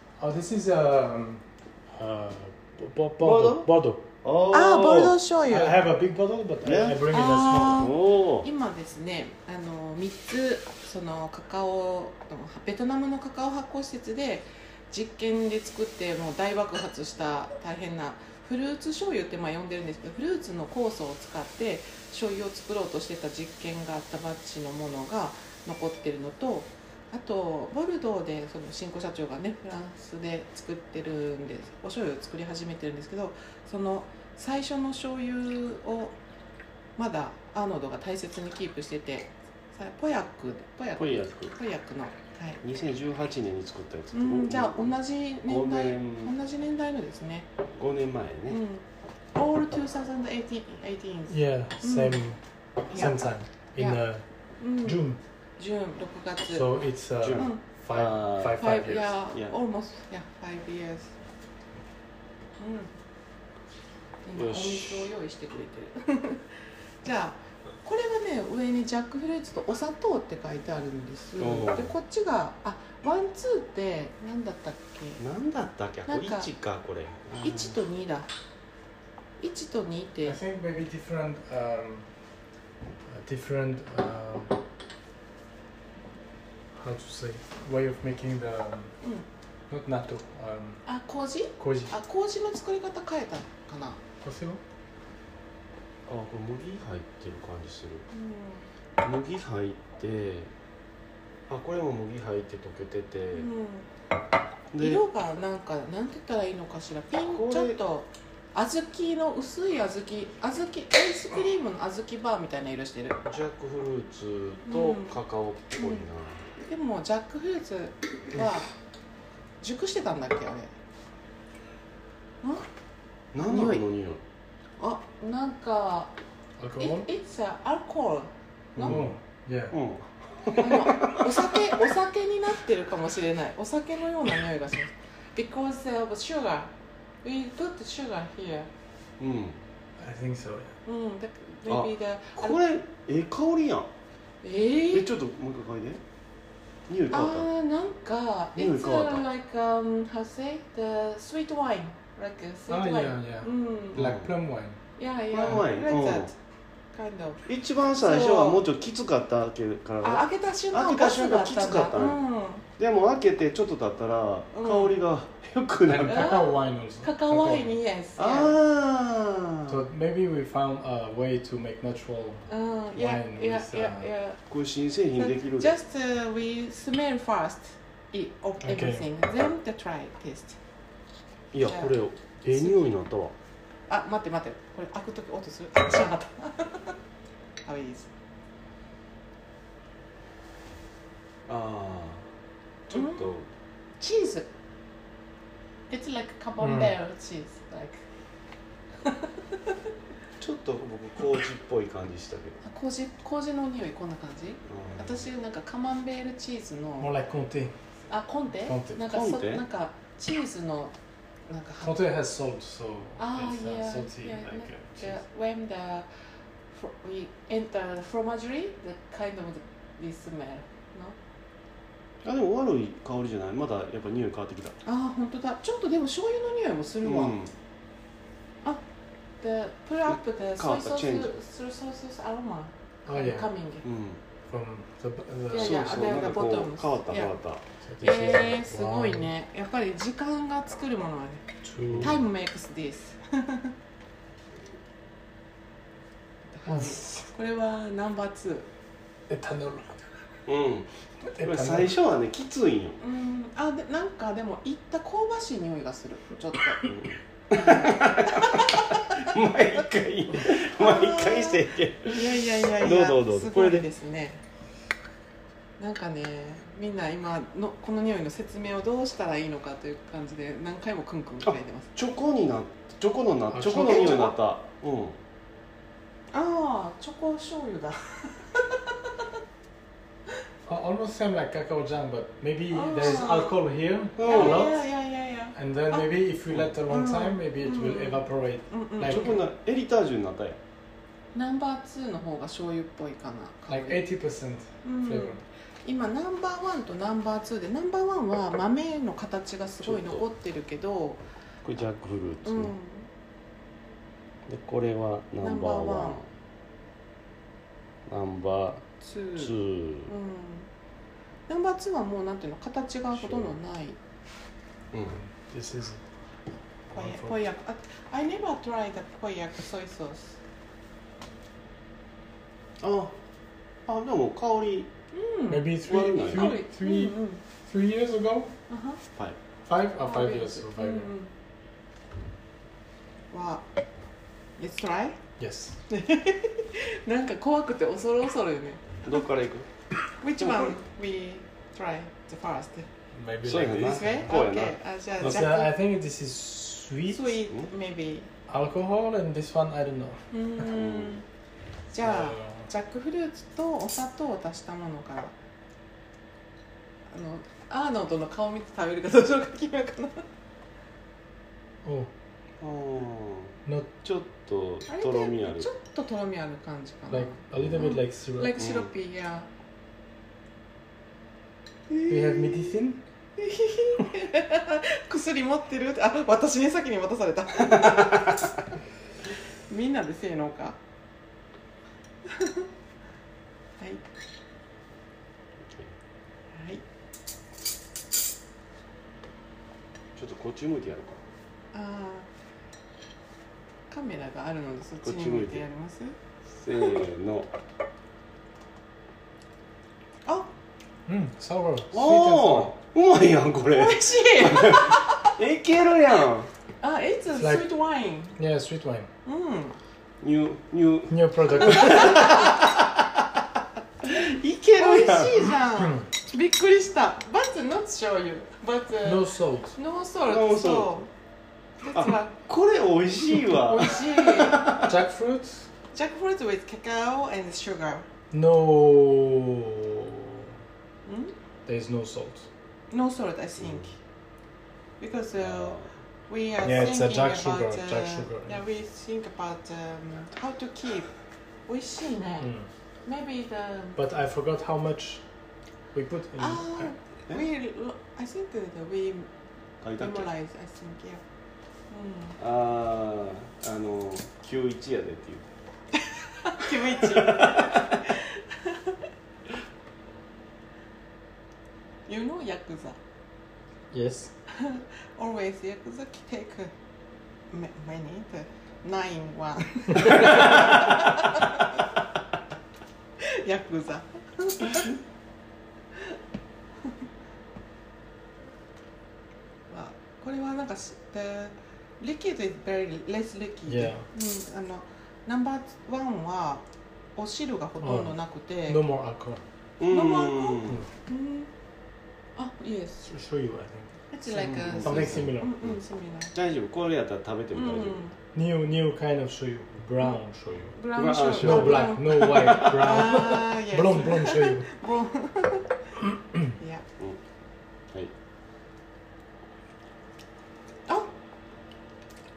Oh, this is um, uh, bo- bo- Bordeaux? Bordeaux. Bordeaux. あー、ボルドーお醤 I 油。 have a big bottle, but I, I Yeah. bring it as Ah. small. おー今ですね、あの三つそのカカオベトナムのカカオ発酵施設で実験で作ってもう大爆発した大変なフルーツ醤油ってまあ呼んでるんですけどフルーツの酵素を使って醤油を作ろうとしてた実験があったバッチのものが残ってるのとあとボルドーでその新興社長がねフランスで作ってるんですお醤油を作り始めてるんですけどその最初の醤油をまだアーノルドが大切にキープしててさポヤックポヤックこれやつポヤックのはい2018年に作ったやつうん、じゃあ同じ年代5年同じ年代のですね。 5年前ね、うん。All 2018 18 Yeah, same same Mm. Yeah. time in Yeah. uh, うん。 June. ジュン6月。 So it's uh, June. うん。 five, Uh, five, five Five years. yeah, almost yeah Yeah. five years。うん。今およし水を用意してくれてる。 じゃあ。これがね上にジャックフルーツとお砂糖って書いてあるんです。でおうこっちがあワンツーって何だったっけ？なんだったっけこなんれか1かこれ1と2だ1と2って I think maybe different um, uh, different um, how to say way of making the um, Mm. not natto um, あ麹 koji あ麹の作り方変えたかな possible. あこれ麦入ってる感じする麦入ってあこれも麦入って溶けてて、うで色がなんかなんて言ったらいいのかしらピこンれちょっと小豆の薄い小豆小豆アイスクリームの小豆バーみたいな色してるジャックフルーツうとんカカオっぽいな、でもジャックフルーツは熟してたんだっけあれなん、何なのこの匂いあなんか Alcohol. It- It's a alcohol Eh, No? Oh, yeah. うんあのお酒お酒になってるかもしれないお酒のような匂いがします because of sugar we put sugar here うん、 I think so. Yeah. うんだ maybe the これえ香りやんええー、ちょっともう一回嗅いで匂い変あわったーなんか匂い it's 変わった uh, like um how say the sweet wine like a sweet Ah, wine yeah, yeah. うん Like plum wine. yeah yeah Plum wine like うん that kind of 一番最初はもうちょっときつかったけどからあ開けた瞬間開けた瞬間ガスだきつかったんねだうんでも開けてちょっと経ったらうん香りが良くな Oh. And る、 cacao wine also. カカオワインに yes ああ So maybe we found a way to make natural. うん、yeah Wine yeah yeah with, uh, yeah これ新製品できる So で Just uh, we smell first i- of Okay. everything, then the try taste. いやじゃあこれええ匂いになったわあ、Ah, 待って待って、これ開くとき音する。あ、しなか った。How is? あーちょっと、チーズ。It's like カボンベールチーズ。Like ちょっと僕麹っぽい感じしたけどあ麹麹の匂いこんな感じ私なんかカマンベールチーズ More の like Conte. あコンテコンテなんかそコンテなんかチーズのなんか Conte has salt, so Ah, it's uh, yeah, yeah, salty. like, like, uh, the, cheese. when the fro- we enter the fromagerie, the kind of the, this smell. No? あでも悪い香りじゃないまだやっぱ匂い変わってきたああ、本当だ。ちょっとでも醤油の匂いもすうるわ。ん The put up the soy Carp, sauce, change. soy sauce aroma Oh, yeah. coming. うん、 From the, the いやいやそうそあうなんかこうでボト変わムっスたいや変わった so this is, えー、 uh, すごい one, ね。やっぱり時間が作るものはね。 two, Time makes this. これはナンバー2。 etanol. うんやっぱ Etanol. 最初はねきついんよ、うん、あでなんかでもいった香ばしい匂いがするちょっと 毎回毎回整形いやいやいやいどうやぞどうぞすごこれいでですねなんかねみんな今のこの匂いの説明をどうしたらいいのかという感じで何回もクンクン書いてますチョコになチョコのなあチョコの匂いになったうんああーチョコ醤油だ Al- Oh, Almost same like cacao jam, but maybe Oh. there is alcohol here い a Oh. や lot, いやいやいや and then maybe if we let a long Mm. time, maybe it will Mm. evaporate. うんうん、 Like- チョコなエリタージュになったやんナンバー2の方が醤油っぽいかな Like 80%うん flavor. 今ナンバーワンとナンバーツーでナンバーワンは豆の形がすごい残ってるけど、これジャックフルーツうね、ん、でこれはナンバーワンナンバーツツー、うん、ーナンバーツーはもうなんていうの形がほとんどない。うん This is one Poyak, for- poyak. Uh, I never tried the poyak soy sauce. ああでも香り Mm. maybe Well, three, no. three, three, three years ago, はい five or five years ago, five. Mm. years. Wow. Let's try. Yes. なんか怖くて恐る恐るよね。どっから行く Which one we try the first? Maybe So like you this. This way? こうやな Okay. あじゃあ No, ジ see, I ャ I think this is sweet, ック sweet maybe. alcohol, and this one I don't know. うーん。じゃあジャックフルーツとお砂糖を足したものから。あのアーノルドの顔見て食べるかどうしようか決めようかな。 Oh, あー not ちょっとあれとろみあっるてちょっととろみある感じかな like。a little bit like syrup. Like syrupy, yeah. we have medicine. 薬持ってるあ私に先に渡された みんなでせーのかはいはいちょっとこっち向いてやるかあーカメラがあるのでそっちこっにち向向いいててやりますせー のあ Mm, sour, sweet Oh. おおうまいやんこれ美味しいいけるやんあ Uh, It's a Like- Oh, sweet wine Mm. and sour. Yeah, sweet wine. うニュニュ New product. んいけるやん美味しいじゃんびっくりした But uh, not show you But uh, no salt. Ah. no salt No salt そう実はこれ美味しいわ美味しい Jackfruit. Jackfruit with cacao and sugar No. Mm? There is no salt. No salt, I think. Because uh, we are Yeah, it's thinking a jack about sugar, uh, jack sugar, Yeah, yeah. we think about um, how to keep. 美味しいね。 Mm. Maybe the But I forgot how much we put in. ah Eh? we lo- I think that we 書いたっけ memorize. I think yeah. Hmm. あーあの91やでっていうキムチ。you know yakuza. Yes. Always yakuza take ma- many the nine one. yakuza. まあこれはなんかし、the liquid is very less liquid. Yeah. うん、あのナンバーワンはお汁がほとんどなくて、 No more alcohol. うん生もうんあ、イエス。 Show you, I think. It's like a Something similar. うんうん similar. 大丈夫これやったら食べても大丈夫、 New new kind of shoyu, brown shoyu. ブラウンショー No black, no white, Ah. brown. ああ、いや。 Blonde, blonde shoyu. ブロン。いや。はいあ。